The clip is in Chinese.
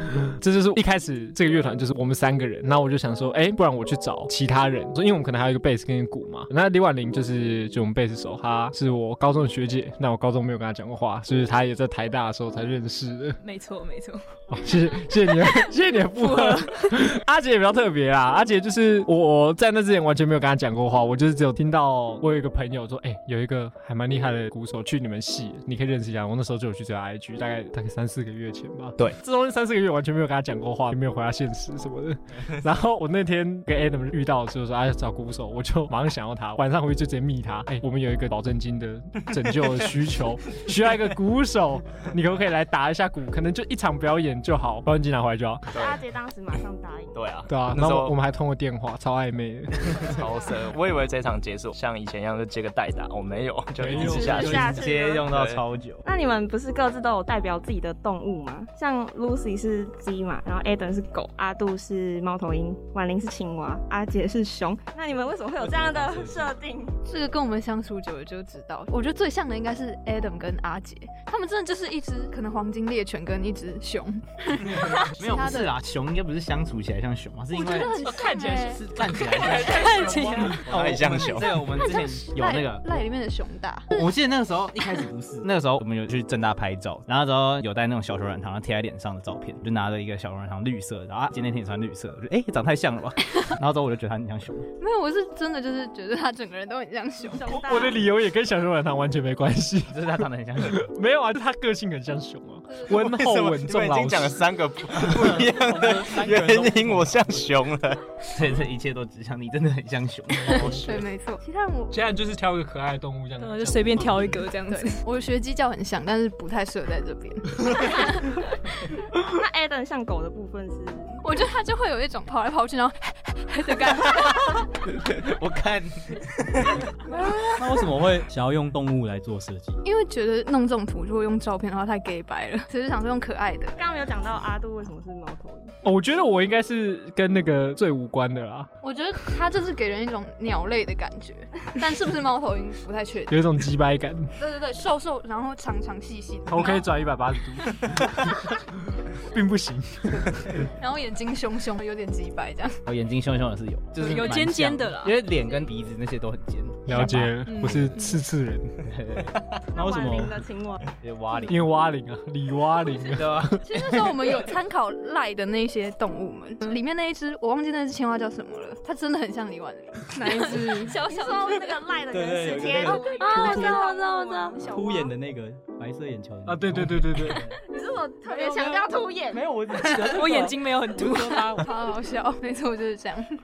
这就是一开始这个乐团就是我们三个人，那我就想说，哎、不然我去找其他人，因为我们可能还有一个贝斯跟一个鼓嘛。那李婉玲就是就我们贝斯手，她是我高中的学姐，那我高中没有跟她讲过话，就是她也在台大的时候才认识的。 没错，没错。哦谢谢谢谢你的谢谢你的附和。 阿杰也比较特别啦，阿杰就是我在那之前完全没有跟他讲过话，我就是只有听到我有一个朋友说，哎、有一个还蛮厉害的鼓手去你们系，你可以认识一下。我那时候就有去追他 IG，大概大概三四个月前年吧。对这中间三四个月完全没有跟他讲过话，也没有回他现实什么的。然后我那天跟 Adam 遇到的时候说，哎、啊，找鼓手，我就马上想要他，晚上回去就直接密他，哎、我们有一个保证金的 拯救的需 求，需要一个鼓手，你可不可以来打一下鼓？可能就一场表演就好，保证金拿回来就好。阿杰当时马上答应。对啊，对啊，那然时后候我我们还通过电话，超暧 昧的。 超神！我以为这场结束像以前一样就接个代打，我、没有，就一直下去，下去对久。那你们不是各自都有代表自己的动物吗？像 Lucy 是鸡嘛，然后 Adam 是狗，阿杜是猫头鹰，婉玲是青蛙，阿杰是熊。那你们为什么会有这样的设定？这个跟我们相处久了就知道，我觉得最像的应该是 Adam 跟阿杰，他们真的就是一只可能黄金猎犬跟一只熊，其没有，不他的是啦，熊应该不是相处起来像熊啊，是因我觉为得很像、欸、看起来是站起来看起来哦哪里像 熊这个我们之前有那个。赖里面的熊大，我我记得那个时候一开始不是，那个时候我们有去正大拍照，然后之后有带那种小熊软糖然后贴在脸上的照片，就拿着一个小熊软糖绿色的，然后啊今天天也穿绿色的，我觉得哎、长太像 了吧，然后之后我就觉得它很像熊，没有，我是真的就是觉得他整个人都很像熊。我的理由也跟小熊软糖完全没关 系，就是他长得很像熊。没有啊，就他个性很像熊啊，温厚稳重你们已老经讲了实。三个 不不一样的原因，我像熊了。对， 这一切都指向你真的很像 熊。对，没错。呃其他人我现在就是挑一个可爱的动物这样啊就随便挑一个这样子。对我学鸡叫很像，但是不太适合在这边。 那 Adam 像狗的部分是？我觉得他就会有一种跑来跑去，然后的感觉。我看，那为什么会想要用动物来做设计？因为觉得弄这种图如果用照片的话太 gay 白了，所以就想说用可爱的。刚刚没有讲到阿杜为什么是猫头鹰，哦，我觉得我应该是跟那个最无关的啦，我觉得它就是给人一种鸟类的感觉，但是不是猫头鹰不太确定。有一种鸡掰 感。对对对，瘦瘦，然后长长细细的，头可以转一百八十度， 并不行。然后眼睛凶凶，有点鸡白这样。我眼睛凶凶的是有，就是有蛮尖尖像的啦因为脸跟鼻子那些都很尖。了解像吧，嗯我是刺刺 人，那为什婉么玲的青蛙。有蛙因为蛙龄啊， 李蛙龄对吧？其实那时候我们有参考赖的那些动物们，里面那一只我忘记那只青蛙叫什么了，它真的很像李婉玲。哪一只？小小的那个赖的对跟对有一史个杰那个啊，秃秃知道我知道我知道。小凸眼的那个白色眼球的那个啊，对对对对对，你是我特别强调凸眼，没有我我眼睛没有很凸。 好好笑，没错，就是这样。